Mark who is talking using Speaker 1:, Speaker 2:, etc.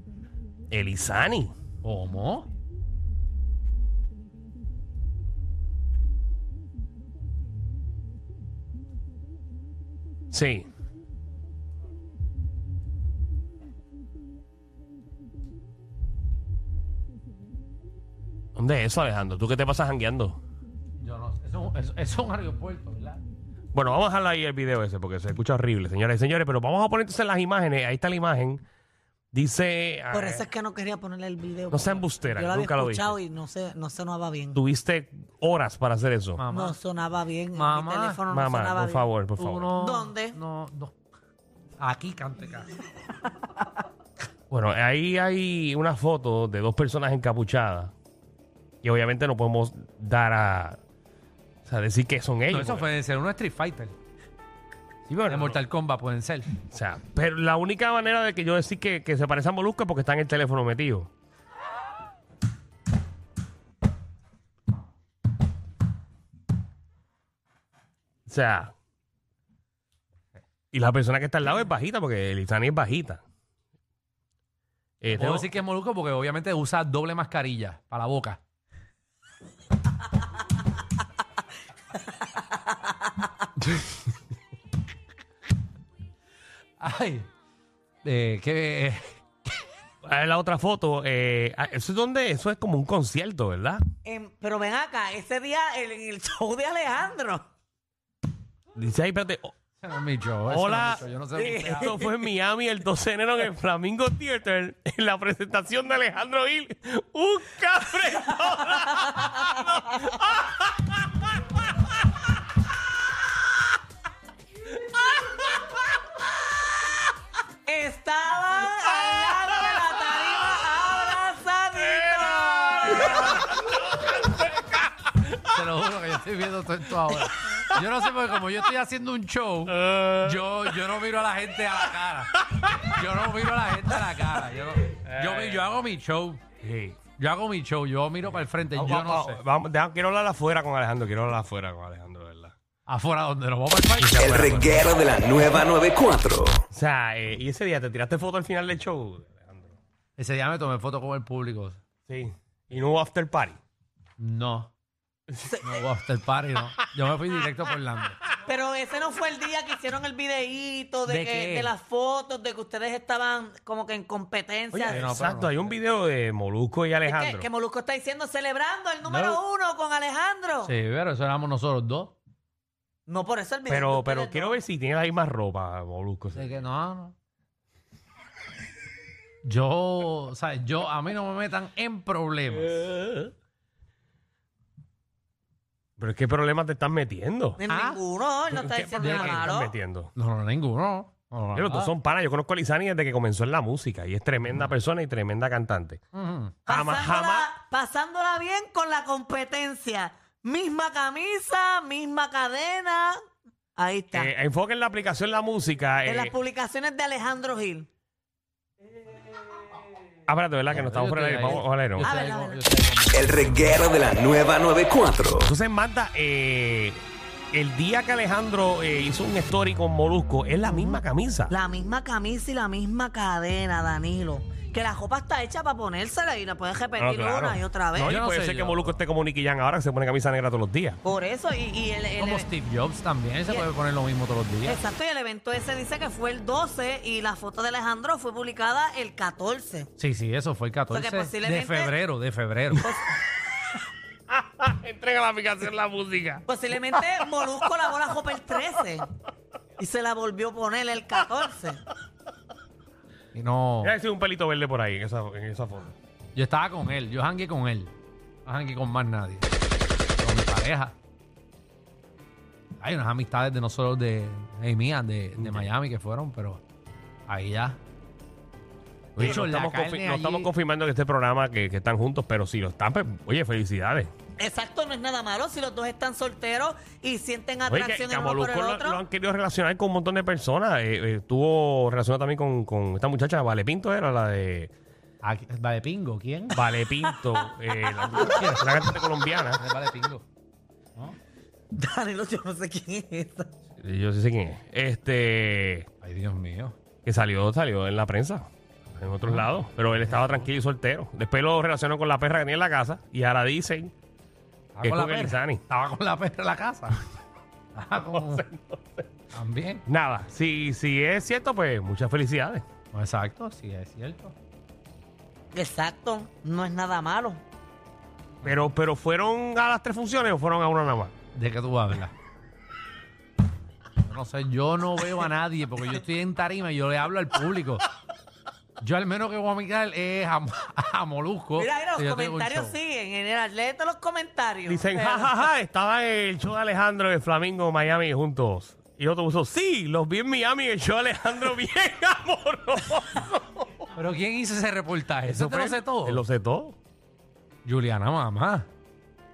Speaker 1: Elizani.
Speaker 2: ¿Cómo?
Speaker 1: Sí. ¿Dónde es eso, Alejandro? ¿Tú qué te pasas jangueando?
Speaker 2: Yo no sé. Eso, eso- eso es un aeropuerto, ¿verdad?
Speaker 1: Bueno, vamos a dejar ahí el video ese porque se escucha horrible, señoras y señores. Pero vamos a poner entonces las imágenes. Ahí está la imagen. Dice.
Speaker 3: Por
Speaker 1: eh,
Speaker 3: eso es que no quería ponerle el video.
Speaker 1: No sea
Speaker 3: porque
Speaker 1: embustera,
Speaker 3: Yo lo había
Speaker 1: nunca lo dije.
Speaker 3: escuchado y no se, no sonaba bien.
Speaker 1: Tuviste horas para hacer eso.
Speaker 2: Mamá.
Speaker 3: No sonaba bien.
Speaker 2: Mamá,
Speaker 3: Mi teléfono Ah, no
Speaker 1: Mamá,
Speaker 3: sonaba
Speaker 1: por
Speaker 3: bien.
Speaker 1: favor, por
Speaker 2: Tú
Speaker 1: favor.
Speaker 2: no-
Speaker 3: ¿Dónde?
Speaker 2: No, no. Aquí canteca.
Speaker 1: Bueno, ahí hay una foto de dos personas encapuchadas. Y obviamente no podemos dar a. O sea, decir que son ellos.
Speaker 2: No, eso
Speaker 1: porque-
Speaker 2: puede ser un Street Fighter.
Speaker 1: Sí, bueno,
Speaker 2: De
Speaker 1: no-
Speaker 2: Mortal Kombat pueden ser.
Speaker 1: O sea, pero la única manera de que yo decir que, que se parece a Molusco es porque está en el teléfono metido. O sea. Y la persona que está al lado es bajita, porque Lizani es bajita. Eh,
Speaker 2: Puedo
Speaker 1: tengo-
Speaker 2: decir que es molusco porque obviamente usa doble mascarilla para la boca. Ay, eh, que
Speaker 1: Ah, La otra foto, eh, ah, eso es donde, eso es como un concierto, ¿verdad?
Speaker 3: Em, pero ven acá, ese día en el, show de Alejandro.
Speaker 1: Dice ahí, espérate, o-
Speaker 2: Ese no es mi show, ese
Speaker 1: Hola.
Speaker 2: no es mi show, yo no sé dónde sea.
Speaker 1: esto fue en Miami el 12 de enero en el Flamingo Theater, en la presentación de Alejandro Gil, un cafre.
Speaker 3: Estaban al lado de la
Speaker 1: Ah.
Speaker 3: tarima
Speaker 2: Te lo juro que yo estoy viendo todo esto ahora. Yo no sé porque como yo estoy haciendo un show, yo, yo no miro a la gente a la cara. Yo no miro a la gente a la cara. Yo, no- yo, mi- yo hago mi show.
Speaker 1: Sí.
Speaker 2: Yo hago mi show. Yo miro para el frente. Yo
Speaker 1: Vamos,
Speaker 2: no
Speaker 1: vamos,
Speaker 2: sé.
Speaker 1: vamos, deja- quiero hablar afuera con Alejandro, quiero hablar afuera con Alejandro, ¿verdad?
Speaker 2: Afuera donde nos vamos al país.
Speaker 4: El reguero de la nueva 94.
Speaker 1: O sea, eh, y ese día te tiraste foto al final del show, Alejandro.
Speaker 2: Ese día me tomé foto con el público.
Speaker 1: Sí. Y no hubo after party.
Speaker 2: No. No hubo after party, no. Yo me fui directo por Orlando.
Speaker 3: Pero ese no fue el día que hicieron el videíto de, que-
Speaker 2: ¿De qué?
Speaker 3: de las fotos, de que ustedes estaban como que en competencia.
Speaker 1: Oye,
Speaker 2: no, pero
Speaker 1: exacto,
Speaker 2: no.
Speaker 1: hay un video de Molusco y
Speaker 3: Es que-
Speaker 1: Alejandro.
Speaker 3: Que, Molusco está diciendo celebrando el número uno con Alejandro.
Speaker 2: Sí, pero eso éramos nosotros dos.
Speaker 3: No por eso el video.
Speaker 1: Pero, pero quiero ver si tiene la misma ropa, Molusco.
Speaker 2: De que no, no. Yo, o sea, yo, a mí no me metan en problemas.
Speaker 1: Pero es que problemas te estás metiendo.
Speaker 3: En
Speaker 2: Ah.
Speaker 3: ninguno, él no está
Speaker 1: ¿Qué
Speaker 3: diciendo
Speaker 1: problemas
Speaker 3: nada
Speaker 1: te estás
Speaker 3: malo.
Speaker 1: metiendo?
Speaker 2: No, no, ninguno. No, no,
Speaker 1: Pero tú
Speaker 2: nada.
Speaker 1: son panas. Yo conozco a Lizani desde que comenzó en la música y es tremenda
Speaker 2: Mm.
Speaker 1: persona y tremenda cantante.
Speaker 2: Ujú.
Speaker 1: Jamás,
Speaker 3: Pasándola,
Speaker 1: jamás.
Speaker 3: pasándola bien con la competencia. Misma camisa, misma cadena. Ahí está.
Speaker 1: Eh, enfoque en la aplicación la música.
Speaker 3: en
Speaker 1: eh,
Speaker 3: las publicaciones de Alejandro Gil.
Speaker 1: ah, espérate, ¿verdad? Que no estamos
Speaker 2: Yo
Speaker 1: fuera de
Speaker 2: estoy ahí.
Speaker 1: Vamos, ojalá,
Speaker 2: Yo
Speaker 1: no.
Speaker 3: Ah,
Speaker 2: estoy ahí
Speaker 3: verdad,
Speaker 2: con- yo
Speaker 3: verdad.
Speaker 2: estoy ahí con-
Speaker 4: El reguero de la nueva 94.
Speaker 1: Entonces, Marta, eh, el día que Alejandro eh, hizo un story con Molusco, es la misma camisa.
Speaker 3: La misma camisa y la misma cadena, Danilo. Que la ropa está hecha para ponérsela y la puedes repetir
Speaker 1: No, claro.
Speaker 3: una y otra vez.
Speaker 1: No, y
Speaker 2: Yo no
Speaker 1: puede
Speaker 2: sé
Speaker 1: ser que
Speaker 2: yo.
Speaker 1: Molusco esté como Nicky Jan ahora, que se pone camisa negra todos los días.
Speaker 3: Por eso, y, y el, el-
Speaker 2: Como Steve Jobs también se puede poner lo mismo todos los días.
Speaker 3: Exacto, y el evento ese dice que fue el 12 y la foto de Alejandro fue publicada el 14.
Speaker 2: Sí, sí, eso fue el 14
Speaker 3: Porque posiblemente-
Speaker 2: de febrero, de febrero.
Speaker 1: Entrega la aplicación la música.
Speaker 3: Posiblemente Molusco lavó la ropa el 13 y se la volvió a poner el 14.
Speaker 2: Y no,
Speaker 1: Mira si hay un pelito verde por ahí en esa, en esa foto.
Speaker 2: yo estaba con él, yo hangué con él. No hangué con más nadie. Con mi pareja. Hay unas amistades de nosotros de, y mías de, de Miami que fueron, pero ahí ya.
Speaker 1: Oye,
Speaker 2: Bicho,
Speaker 1: no,
Speaker 2: la
Speaker 1: estamos
Speaker 2: carne
Speaker 1: confi- no
Speaker 2: allí-
Speaker 1: estamos confirmando que este programa que, que están juntos, pero si lo están, pues, oye, felicidades.
Speaker 3: Exacto, no es nada malo si los dos están solteros y sienten
Speaker 1: Oye, que,
Speaker 3: atracción
Speaker 1: que a
Speaker 3: el uno por
Speaker 1: Molusco
Speaker 3: el
Speaker 1: lo,
Speaker 3: otro.
Speaker 1: lo han querido relacionar con un montón de personas. Eh, eh, tuvo relacionado también con, con esta muchacha, Vale Pinto, era la de
Speaker 2: Aquí- Vale Pingo, ¿quién?
Speaker 1: Vale Pinto, eh, la, la cantante colombiana.
Speaker 2: Vale Pingo.
Speaker 3: Danilo, yo no sé quién es esa.
Speaker 1: Eh, Yo sí sé quién es. Este,
Speaker 2: Ay, Dios mío.
Speaker 1: que salió, salió en la prensa, en
Speaker 2: Ah.
Speaker 1: otros lados, pero él estaba tranquilo y soltero. Después lo relacionó con la perra que tenía en la casa y ahora dicen
Speaker 2: Estaba
Speaker 1: que es
Speaker 2: con la
Speaker 1: con
Speaker 2: perra.
Speaker 1: Elizani.
Speaker 2: Estaba con la perra en la casa. Estaba con- También.
Speaker 1: Nada, si, si es cierto, pues muchas felicidades.
Speaker 2: No, exacto, sí, es cierto.
Speaker 3: Exacto, no es nada malo.
Speaker 1: Pero, pero fueron a las tres funciones o fueron a una nada más.
Speaker 2: ¿De qué tú hablas? Yo No sé, yo no veo a nadie porque yo estoy en tarima y yo le hablo al público. Yo al menos que voy a mirar es a, Mo- a Molusco.
Speaker 3: Mira, mira,
Speaker 2: que yo
Speaker 3: los
Speaker 2: tengo un
Speaker 3: comentarios
Speaker 2: show.
Speaker 3: siguen. En el atleta los comentarios.
Speaker 1: Dicen,
Speaker 3: Pero-
Speaker 1: ja, ja, ja, estaba el show de Alejandro y el Flamingo Miami juntos. Y otro puso, sí, los vi en Miami y el show de Alejandro bien amoroso.
Speaker 2: Pero ¿quién hizo ese reportaje? ¿Eso te lo
Speaker 1: fue-
Speaker 2: sé todo?
Speaker 1: Él lo sé todo.
Speaker 2: Juliana, mamá.